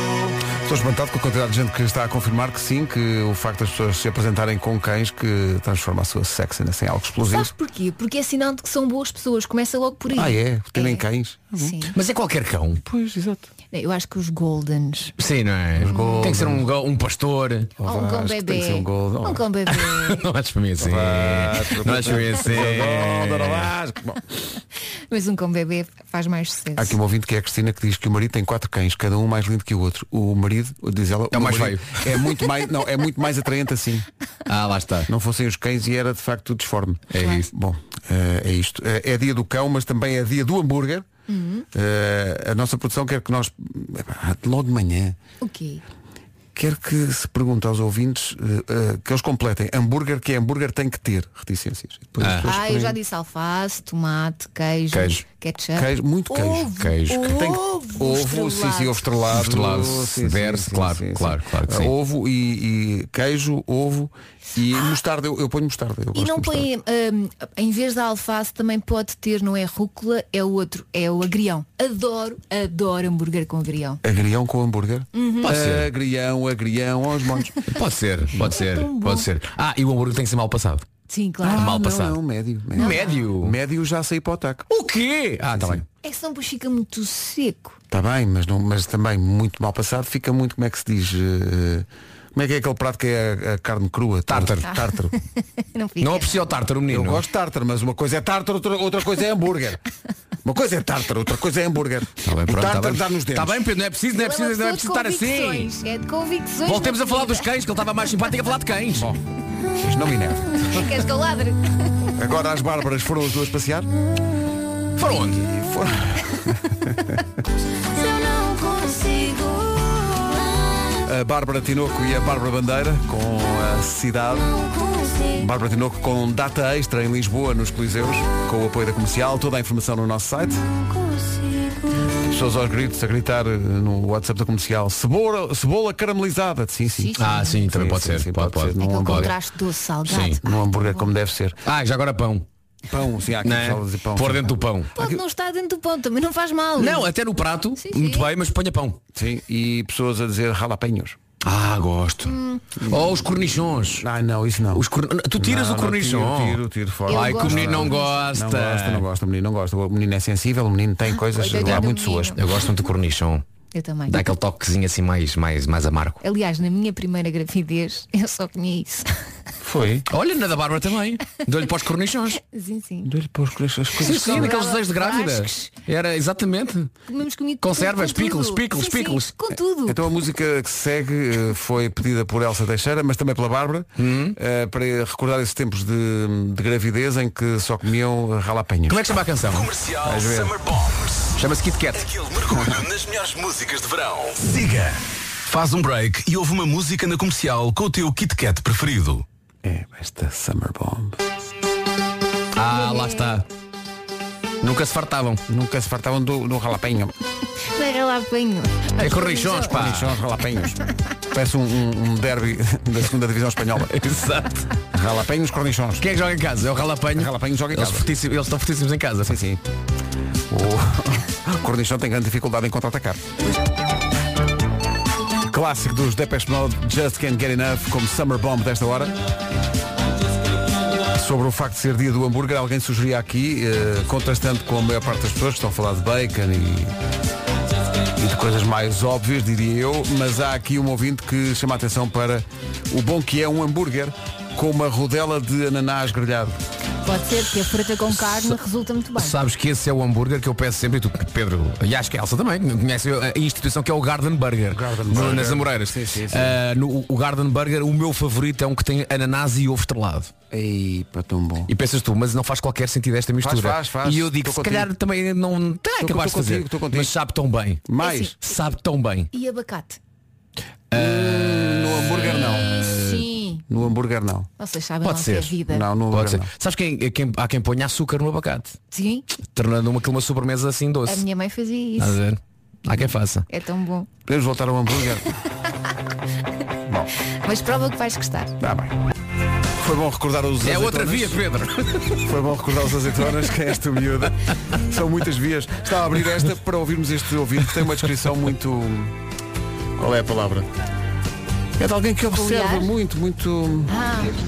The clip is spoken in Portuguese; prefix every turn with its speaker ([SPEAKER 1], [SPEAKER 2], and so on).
[SPEAKER 1] Estou espantado com a quantidade de gente que está a confirmar que sim, que o facto das pessoas se apresentarem com cães que transforma a sua sexiness em assim, algo explosivo.
[SPEAKER 2] Sabes porquê? Porque é sinal de que são boas pessoas. Começa logo por aí.
[SPEAKER 1] Ah, é? Terem
[SPEAKER 2] É.
[SPEAKER 1] cães?
[SPEAKER 2] Sim.
[SPEAKER 3] Mas é qualquer cão.
[SPEAKER 1] Pois, exato.
[SPEAKER 2] Eu acho que os Goldens.
[SPEAKER 3] Sim, não é?
[SPEAKER 1] Hum.
[SPEAKER 3] Tem que ser um, go- um pastor.
[SPEAKER 2] Ou um cão
[SPEAKER 1] Vasco, tem que
[SPEAKER 2] bebê.
[SPEAKER 1] ser um Golden.
[SPEAKER 2] Um cão bebê.
[SPEAKER 3] Não acho para mim assim. Não acho para mim assim.
[SPEAKER 1] Bom,
[SPEAKER 2] Mas um cão bebê faz mais sucesso.
[SPEAKER 1] Há aqui um ouvinte que é a Cristina que diz que o marido tem quatro cães, cada um mais lindo que o outro. O marido, diz ela,
[SPEAKER 3] É o mais
[SPEAKER 1] marido É muito mais, não, é muito mais atraente assim.
[SPEAKER 3] Ah, lá está.
[SPEAKER 1] Não fossem os cães e era de facto disforme.
[SPEAKER 3] É Claro. isso.
[SPEAKER 1] Bom, eh, é isto. Eh, É dia do cão, mas também é dia do hambúrguer.
[SPEAKER 2] Uhum.
[SPEAKER 1] Eh, a nossa produção quer que nós, epá, logo de manhã,
[SPEAKER 2] O quê?
[SPEAKER 1] quer que se pergunte aos ouvintes eh, eh, que eles completem hambúrguer que é hambúrguer tem que ter reticências. Depois as pessoas
[SPEAKER 2] Ah, eu já
[SPEAKER 1] põem
[SPEAKER 2] disse alface, tomate, queijo,
[SPEAKER 3] Queijo.
[SPEAKER 2] ketchup.
[SPEAKER 1] queijo, muito queijo.
[SPEAKER 2] Ovo,
[SPEAKER 3] Queijo.
[SPEAKER 1] Que tem que-
[SPEAKER 2] ovo,
[SPEAKER 1] ovo sim, sim, ovo
[SPEAKER 2] estrelado.
[SPEAKER 1] estrelado,
[SPEAKER 3] Estrelado,
[SPEAKER 1] sim, É
[SPEAKER 3] se der, claro, claro, claro que sim.
[SPEAKER 1] Ovo e, e queijo, ovo e mostarda, eu, eu ponho mostarda. Eu
[SPEAKER 2] Ah. E
[SPEAKER 1] gosto
[SPEAKER 2] não
[SPEAKER 1] de mostarda.
[SPEAKER 2] põe, hum, em vez da alface, também pode ter, não é rúcula, é o outro, é o agrião. Adoro, adoro hambúrguer com agrião.
[SPEAKER 1] Agrião com hambúrguer?
[SPEAKER 2] Uhum.
[SPEAKER 3] Pode ser.
[SPEAKER 1] Agrião, agrião, aos montes.
[SPEAKER 3] Pode ser,
[SPEAKER 1] é
[SPEAKER 3] pode ser,
[SPEAKER 2] tão bom.
[SPEAKER 3] pode ser. Ah, e o hambúrguer tem que ser mal passado.
[SPEAKER 2] Sim, claro.
[SPEAKER 3] mal
[SPEAKER 1] Ah, não,
[SPEAKER 3] passado.
[SPEAKER 1] Não, médio.
[SPEAKER 3] Médio.
[SPEAKER 1] Médio já saí para o taco.
[SPEAKER 3] O quê? Ah, está bem.
[SPEAKER 2] É que senão depois fica muito seco.
[SPEAKER 1] Está Tá bem, mas, não, mas também muito mal passado fica muito, como é que se diz? eh, como é que é aquele prato que é a, a carne crua?
[SPEAKER 3] Tártaro.
[SPEAKER 1] Tártaro.
[SPEAKER 2] Não fica.
[SPEAKER 3] Não é aprecia o tártaro, menino.
[SPEAKER 1] Eu gosto de tártaro, mas uma coisa é tártaro, outra, outra coisa é hambúrguer. Uma coisa é tártaro, outra coisa é hambúrguer.
[SPEAKER 3] Tá bem,
[SPEAKER 1] o
[SPEAKER 3] pronto, tá
[SPEAKER 1] tártaro
[SPEAKER 3] bem.
[SPEAKER 1] dá nos dentes.
[SPEAKER 3] Tá bem, Pedro, não é preciso, não é
[SPEAKER 2] Ele uma
[SPEAKER 3] preciso, não é preciso
[SPEAKER 2] pessoa
[SPEAKER 3] estar
[SPEAKER 2] de
[SPEAKER 3] assim.
[SPEAKER 2] convicções, É de convicções.
[SPEAKER 3] Voltemos
[SPEAKER 2] na
[SPEAKER 3] a falar
[SPEAKER 2] vida.
[SPEAKER 3] dos cães, que ele estava mais simpático a falar de cães.
[SPEAKER 1] Mas não me enerve.
[SPEAKER 2] Queres que eu ladre?
[SPEAKER 1] Agora as Bárbaras foram as duas passear.
[SPEAKER 3] Foram onde?
[SPEAKER 1] A Bárbara Tinoco e a Bárbara Bandeira com a cidade. Bárbara Tinoco com data extra em Lisboa, nos Coliseus, com o apoio da comercial. Toda a informação no nosso site. Pessoas aos gritos a gritar eh, no WhatsApp da comercial. Cebola, cebola caramelizada. Sim, sim.
[SPEAKER 2] Sim, sim.
[SPEAKER 3] Ah, sim, também
[SPEAKER 1] Sim,
[SPEAKER 3] pode
[SPEAKER 1] sim,
[SPEAKER 3] ser.
[SPEAKER 1] sim,
[SPEAKER 3] Pode,
[SPEAKER 1] pode
[SPEAKER 3] pode.
[SPEAKER 1] ser. Não
[SPEAKER 2] Aquele
[SPEAKER 1] adoro.
[SPEAKER 2] contraste doce salgado.
[SPEAKER 3] Sim.
[SPEAKER 2] Ah,
[SPEAKER 1] No hambúrguer como deve ser.
[SPEAKER 3] Ah, já agora pão.
[SPEAKER 1] Pão, sim, há aqui
[SPEAKER 3] Não é?
[SPEAKER 1] pessoal a dizer pão.
[SPEAKER 3] Pôr
[SPEAKER 1] sim.
[SPEAKER 3] dentro do pão.
[SPEAKER 2] Pode não estar dentro do pão, também não faz mal.
[SPEAKER 3] Não, é- até no prato,
[SPEAKER 2] Sim,
[SPEAKER 3] muito
[SPEAKER 2] sim.
[SPEAKER 3] bem, mas ponha pão.
[SPEAKER 1] Sim, e pessoas a dizer jalapenhos.
[SPEAKER 3] Ah, gosto.
[SPEAKER 2] Hum.
[SPEAKER 3] Ou os cornichons.
[SPEAKER 1] Ah, não, isso não.
[SPEAKER 3] Os corn- Tu tiras
[SPEAKER 1] Não,
[SPEAKER 3] o
[SPEAKER 1] não,
[SPEAKER 3] cornichon.
[SPEAKER 1] tiro, tiro, tiro fora.
[SPEAKER 2] Eu
[SPEAKER 3] Ai, que o
[SPEAKER 2] gosto.
[SPEAKER 3] menino não gosta.
[SPEAKER 1] Não gosta, não gosta, o menino não gosta. O menino é sensível, o menino tem coisas
[SPEAKER 2] Coitadinho
[SPEAKER 1] lá
[SPEAKER 2] do
[SPEAKER 1] muito suas.
[SPEAKER 2] menino.
[SPEAKER 3] Eu gosto é muito do cornichon.
[SPEAKER 2] Eu também.
[SPEAKER 3] Dá aquele toquezinho assim mais, mais, mais amargo.
[SPEAKER 2] Aliás, na minha primeira gravidez, eu só comia isso.
[SPEAKER 1] Foi.
[SPEAKER 3] Olha, na da Bárbara também. Dou-lhe para os cornichons.
[SPEAKER 2] sim, sim.
[SPEAKER 1] Dou-lhe para os colegas as coisas.
[SPEAKER 3] Sim, sim, daqueles desejos de grávida.
[SPEAKER 2] Frascos.
[SPEAKER 3] Era, exatamente.
[SPEAKER 2] Comemos comida
[SPEAKER 3] Conservas,
[SPEAKER 2] com tudo.
[SPEAKER 3] pickles, pickles,
[SPEAKER 2] Sim, sim,
[SPEAKER 3] pickles.
[SPEAKER 2] Com tudo.
[SPEAKER 1] Então a música que segue eh, foi pedida por Elsa Teixeira, mas também pela Bárbara,
[SPEAKER 3] Hum.
[SPEAKER 1] eh, para recordar esses tempos de, de gravidez em que só comiam jalapenhos.
[SPEAKER 3] Como é que chama a canção?
[SPEAKER 4] Comercial
[SPEAKER 1] Vais ver.
[SPEAKER 4] Summer Bombs.
[SPEAKER 3] Chama-se Kit Kat.
[SPEAKER 4] Aquele mergulho nas melhores músicas de verão. Siga. Faz um break e ouve uma música na comercial com o teu Kit Kat preferido.
[SPEAKER 1] É, esta Summer Bomb.
[SPEAKER 3] Ah, lá está. Nunca se fartavam.
[SPEAKER 1] Nunca se fartavam do, do jalapenho.
[SPEAKER 2] Pega lá, penho.
[SPEAKER 3] É cornichons, pá.
[SPEAKER 1] São os jalapenhos. Parece um, um, um derby da segunda divisão espanhola.
[SPEAKER 3] Exato.
[SPEAKER 1] Jalapenhos, cornichons.
[SPEAKER 3] Quem é que joga em casa? É o ralapanho.
[SPEAKER 1] O ralapanho joga em
[SPEAKER 3] Eles
[SPEAKER 1] casa.
[SPEAKER 3] fortíssimos- Eles estão fortíssimos em casa.
[SPEAKER 1] Sim, sim. O Cornichão tem grande dificuldade em contra-atacar. Clássico dos Depeche Mode, Just Can't Get Enough, como Summer Bomb desta hora. Sobre o facto de ser dia do hambúrguer, alguém sugeria aqui, eh, contrastando com a maior parte das pessoas que estão a falar de bacon e, e de coisas mais óbvias, diria eu, mas há aqui um ouvinte que chama a atenção para o bom que é um hambúrguer com uma rodela de ananás grelhado.
[SPEAKER 2] Pode ser que a fruta com carne resulta muito bem.
[SPEAKER 3] Sabes que esse é o hambúrguer que eu peço sempre, e tu, Pedro, e acho que a Elsa também, conhece a instituição que é o Garden Burger,
[SPEAKER 1] Garden
[SPEAKER 3] no-
[SPEAKER 1] Burger.
[SPEAKER 3] nas Amoreiras.
[SPEAKER 1] Sim, sim, sim.
[SPEAKER 3] Ah, no- o Garden Burger, o meu favorito é um que tem ananás e ovo estrelado.
[SPEAKER 1] Ei, para tão bom.
[SPEAKER 3] E pensas tu, mas não faz qualquer sentido esta mistura.
[SPEAKER 1] faz, faz.
[SPEAKER 3] E eu digo,
[SPEAKER 1] Estou
[SPEAKER 3] se calhar
[SPEAKER 1] contigo.
[SPEAKER 3] também não tá
[SPEAKER 1] Estou- estou
[SPEAKER 3] capaz de fazer,
[SPEAKER 1] contigo, estou contigo.
[SPEAKER 3] mas sabe tão bem.
[SPEAKER 1] Mais.
[SPEAKER 2] assim,
[SPEAKER 3] Sabe tão bem.
[SPEAKER 2] E abacate?
[SPEAKER 1] No hambúrguer não.
[SPEAKER 2] Sim.
[SPEAKER 1] No hambúrguer não.
[SPEAKER 2] Vocês sabem
[SPEAKER 3] Pode
[SPEAKER 2] lá o
[SPEAKER 3] ser.
[SPEAKER 2] que é vida.
[SPEAKER 1] Não, no
[SPEAKER 3] Pode
[SPEAKER 1] hambúrguer
[SPEAKER 3] ser.
[SPEAKER 1] não.
[SPEAKER 3] Sabes quem, quem- há quem põe açúcar no abacate,
[SPEAKER 2] Sim,
[SPEAKER 3] tornando uma, aquilo uma sobremesa assim
[SPEAKER 2] a
[SPEAKER 3] doce.
[SPEAKER 2] minha mãe fazia
[SPEAKER 3] Estás
[SPEAKER 2] isso.
[SPEAKER 3] a ver? Há quem faça.
[SPEAKER 2] É tão bom.
[SPEAKER 1] Podemos voltar ao hambúrguer?
[SPEAKER 2] Mas prova que vais gostar.
[SPEAKER 1] Está bem. Foi bom recordar os
[SPEAKER 3] É
[SPEAKER 1] azeitonas.
[SPEAKER 3] outra via, Pedro.
[SPEAKER 1] Foi bom recordar os azeitonas, que é esta miúda. São muitas vias. Está a abrir esta para ouvirmos este ouvido que tem uma descrição muito. Qual é a palavra? É de alguém que observa
[SPEAKER 2] Peculiar?
[SPEAKER 1] muito, muito.
[SPEAKER 2] Ah,